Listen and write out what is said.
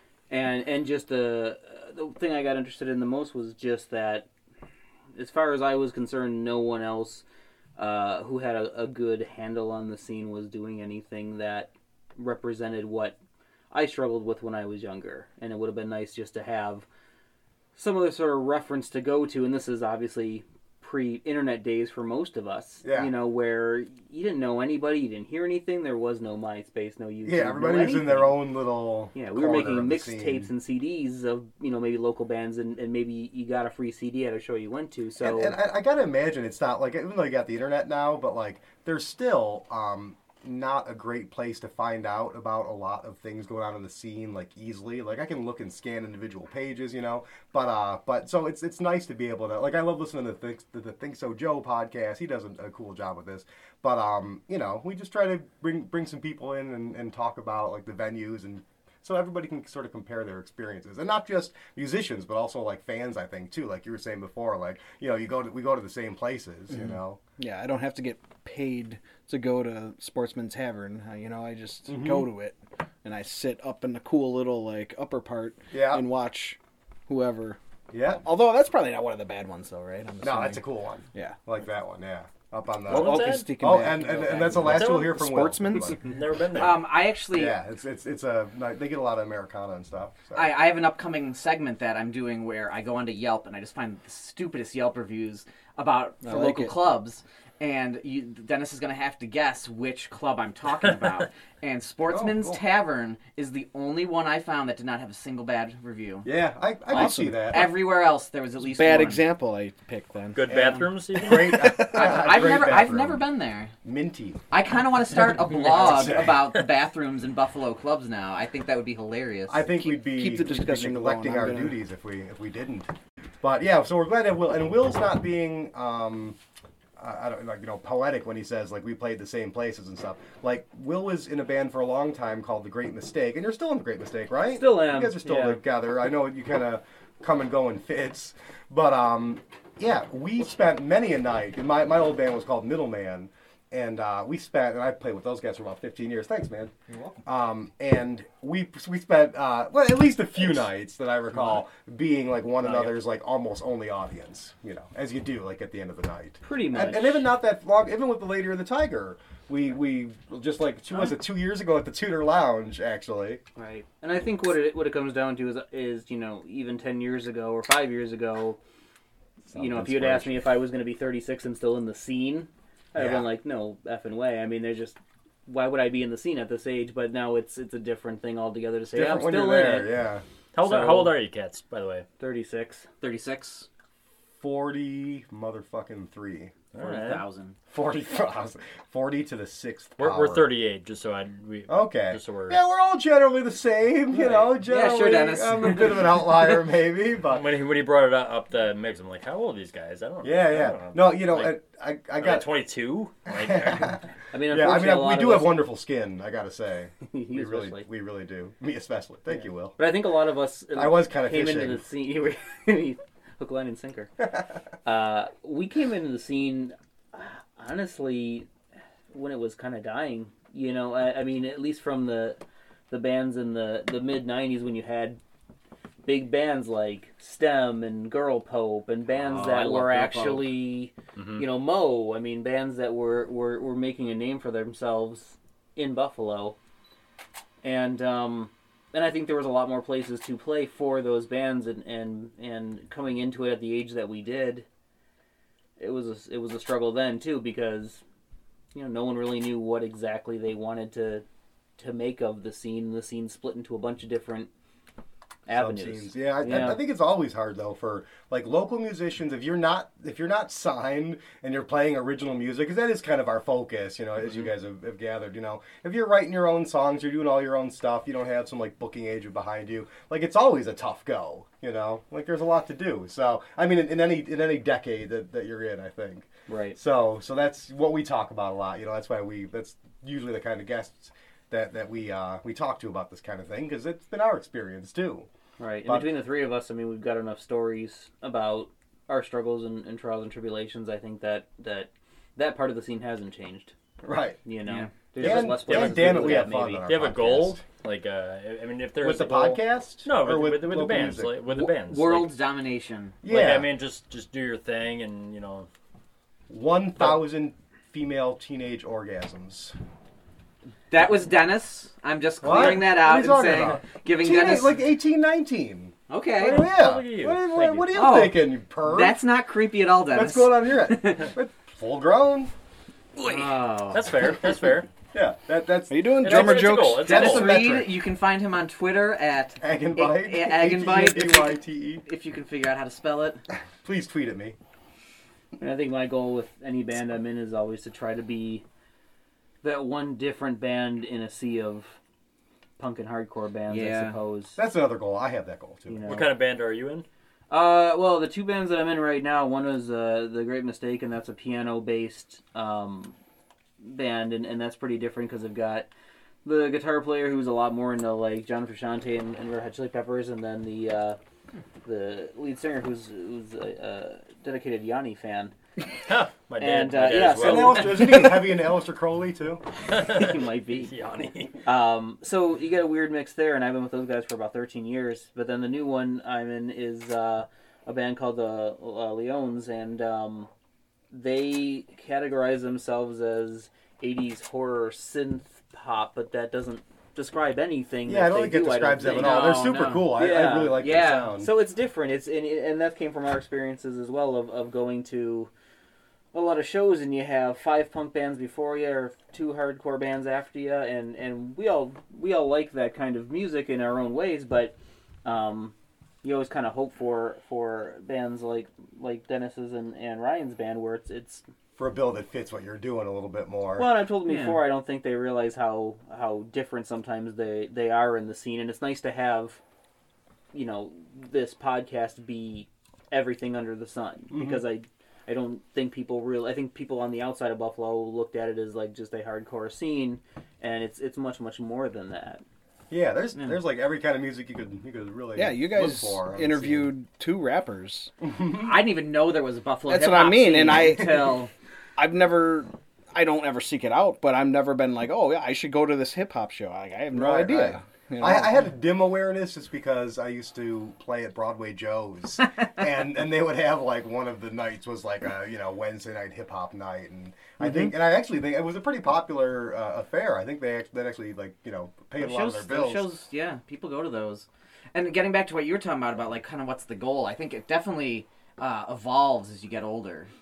and and just the the thing I got interested in the most was just that, as far as I was concerned, no one else uh, who had a, a good handle on the scene was doing anything that represented what I struggled with when I was younger. And it would have been nice just to have some other sort of reference to go to. And this is obviously pre-internet days for most of us. Yeah. You know, where you didn't know anybody, you didn't hear anything. There was no MySpace, no YouTube. Yeah, no everybody was in their anything. own little. Yeah, we were corner making of the scene. mixtapes and CDs of you know maybe local bands, and, and maybe you got a free CD at a show you went to. So And, and I, I gotta imagine it's not like even though you got the internet now, but like there's still um, not a great place to find out about a lot of things going on in the scene like easily. Like I can look and scan individual pages, you know. But uh, but so it's it's nice to be able to like I love listening to the Think, the, the Think So Joe podcast. He does a, a cool job with this. But um, you know, we just try to bring bring some people in and, and talk about like the venues and so everybody can sort of compare their experiences and not just musicians but also like fans i think too like you were saying before like you know you go to we go to the same places Mm-hmm. you know Yeah, I don't have to get paid to go to Sportsman's Tavern. uh, You know, I just Mm-hmm. go to it and I sit up in the cool little like upper part Yeah. and watch whoever. yeah Although that's probably not one of the bad ones though, right? I'm no assuming. that's a cool one yeah. I like that one yeah up on the What was Oak is that? sticking oh back and, to and, the and that's the last you'll hear from Will. Sportsman's? Never been there. Um, I actually, yeah it's it's it's a they get a lot of americana and stuff so. I, I have an upcoming segment that I'm doing where I go onto Yelp and I just find the stupidest Yelp reviews about I for like local it. clubs. And you, Dennis is going to have to guess which club I'm talking about. and Sportsman's Oh, cool. Tavern is the only one I found that did not have a single bad review. yeah i, I can see Awesome. that Everywhere else, there was at least Bad one. example I picked then. Good bathrooms. even? great I've never, I've never been there. minty I kind of want to start a blog Sorry. about the bathrooms in Buffalo clubs now. I think that would be hilarious. I think Keep- we'd be, keep the we'd be discussion neglecting going. our I'm gonna- duties if we if we didn't. But yeah, so we're glad that Will and Will's not being um, I I don't like you know poetic when he says like we played the same places and stuff. Like Will was in a band for a long time called The Great Mistake, and you're still in The Great Mistake, right? Still am, You guys are still yeah. together. I know you kind of come and go in fits, but um, yeah, we spent many a night. And my my old band was called Middleman. And uh, we spent, and I played with those guys for about 15 years. Thanks, man. You're welcome. Um, and we we spent uh, well at least a few nights that I recall being like Oh, one another's like almost only audience, you know, as you do like at the end of the night. Pretty And, and much. even not that long, even with the Lady and the Tiger, we we just like two was it two years ago at the Tudor Lounge actually. Right, and I think what it what it comes down to is is you know even ten years ago or five years ago, you know if you had asked me if I was going to be thirty six and still in the scene, I'd have Yeah. been like, no effing way. I mean, there's just why would I be in the scene at this age? But now it's it's a different thing altogether to say Different I'm when still you're there, in it. yeah. How old, are, So- how old are you, cats? By the way, Thirty six. 36, Forty motherfucking three. right. 40,000. Forty forty to the sixth. we're, power. we're 38. Just so I we Okay. Just so we're- yeah, we're all generally the same, you know. Generally, sure, Dennis. I'm a bit of an outlier, maybe, but Um, when he when he brought it up, up the mix, I'm like, how old are these guys? I don't. Yeah, I yeah. don't know. No, you know, Like- I, I, I I got got. 22. Like, I- I mean, Yeah, I unfortunately, mean, a I, lot we of do have us- wonderful skin. I gotta say, You we really, especially. we really do. Me especially. Thank you, Will. But I think a lot of us. I was kinda came fishing. into the scene. You were hook, line, and sinker. uh, we came into the scene uh, honestly when it was kind of dying. You know, I, I mean, at least from the the bands in the the mid '90s when you had big bands like Stem and Girl Pope and bands Oh, I that love were Girl Pope. Mm-hmm. actually, you know, Mo. I mean, bands that were were were making a name for themselves in Buffalo. And um, and I think there was a lot more places to play for those bands, and and and coming into it at the age that we did, it was a, it was a struggle then too because, you know, no one really knew what exactly they wanted to to make of the scene. The scene split into a bunch of different avenues. Sub-scenes. Yeah, I, I- Yeah. I, think it's always hard though for like local musicians. If you're not if you're not signed and you're playing original music, because that is kind of our focus, you know, as you Mm-hmm. guys have, have gathered. You know, if you're writing your own songs, you're doing all your own stuff. You don't have some like booking agent behind you. Like it's always a tough go. You know, like there's a lot to do. So I mean, in, in any in any decade that, that you're in, I think. Right. So so that's what we talk about a lot. You know, that's why we that's usually the kind of guests that that we uh, we talk to about this kind of thing because it's been our experience too. Right. And But- between the three of us, I mean, we've got enough stories about our struggles and, and trials and tribulations. I think that that that part of the scene hasn't changed. Right. You know, Yeah. there's just And- less and places damn to it, do we that, have fun maybe. on do you have a Podcast. goal? Like, uh, I mean, if there's with the a goal- podcast? no, Or with, with, with the local bands, music? like, with the bands, World Like, domination. yeah, Like, I mean, just just do your thing, and you know, one thousand female teenage orgasms. That was Dennis. I'm just What? clearing that What are out you and talking saying, about? giving Teenage, Dennis. like 18, 19. Okay. Well, Oh, yeah. Look at you. What, what, Thank what are you you. Oh, thinking, you perv? That's not creepy at all, Dennis. What's going on here? It's Full grown. Uh, Oh. That's fair. That's fair. Yeah, that, that's Are you doing It- drummer it's a jokes? goal, it's a Dennis goal. Reed, you can find him on Twitter at Egg and Bite. E A- Egg and Bite. A-G-N-B-Y-T-E. if you can figure out how to spell it. Please tweet at me. And I think my goal with any band I'm in is always to try to be that one different band in a sea of punk and hardcore bands, I Yeah. suppose. That's another goal. I have that goal too. You know. What kind of band are you in? Uh, well, the two bands that I'm in right now, one is uh, the Great Mistake, and that's a piano-based um, band, and, and that's pretty different because I've got the guitar player who's a lot more into like John Frusciante and, and Red Hot Chili Peppers, and then the uh, the lead singer who's who's a, a dedicated Yanni fan. Huh, my dad. And, my uh, dad yeah, as so- And well. Alistair, isn't he heavy into Aleister Crowley too? he might be. Yanni. Um, so you get a weird mix there, and I've been with those guys for about 13 years. But then the new one I'm in is uh, a band called the uh, Leones, and um, they categorize themselves as 80s horror synth pop, but that doesn't describe anything. Yeah, that I don't they think it do, I describes them think. at all. They're No, super no. cool. I, I Yeah. really like Yeah. their sound. So it's different. It's and, and that came from our experiences as well of, of going to a lot of shows and you have five punk bands before you or two hardcore bands after you and, and we all we all like that kind of music in our own ways, but um, you always kind of hope for for bands like like Dennis's and, and Ryan's band where it's it's for a bill that fits what you're doing a little bit more. well, and I've told them Yeah. before. I don't think they realize how how different sometimes they they are in the scene, and it's nice to have, you know, this podcast be everything under the sun because I I don't think people real. I think people on the outside of Buffalo looked at it as like just a hardcore scene, and it's it's much much more than that. yeah, there's Yeah. there's like every kind of music you could you could really Yeah, you look guys for on the interviewed two rappers. Mm-hmm. I didn't even know there was a Buffalo. That's what I hip-hop mean, and scene I- until I've never, I don't ever seek it out, but I've never been like, oh yeah, I should go to this hip hop show. Like, I have no Right, idea. right. You know? I, I had a dim awareness just because I used to play at Broadway Joe's, and and they would have like one of the nights was like a you know Wednesday night hip hop night, and Mm-hmm. I think and I actually think it was a pretty popular uh, affair. I think they act- that actually like you know paid a those lot shows, of their bills. those shows, yeah, people go to those. And getting back to what you were talking about about like kind of what's the goal, I think it definitely uh, evolves as you get older.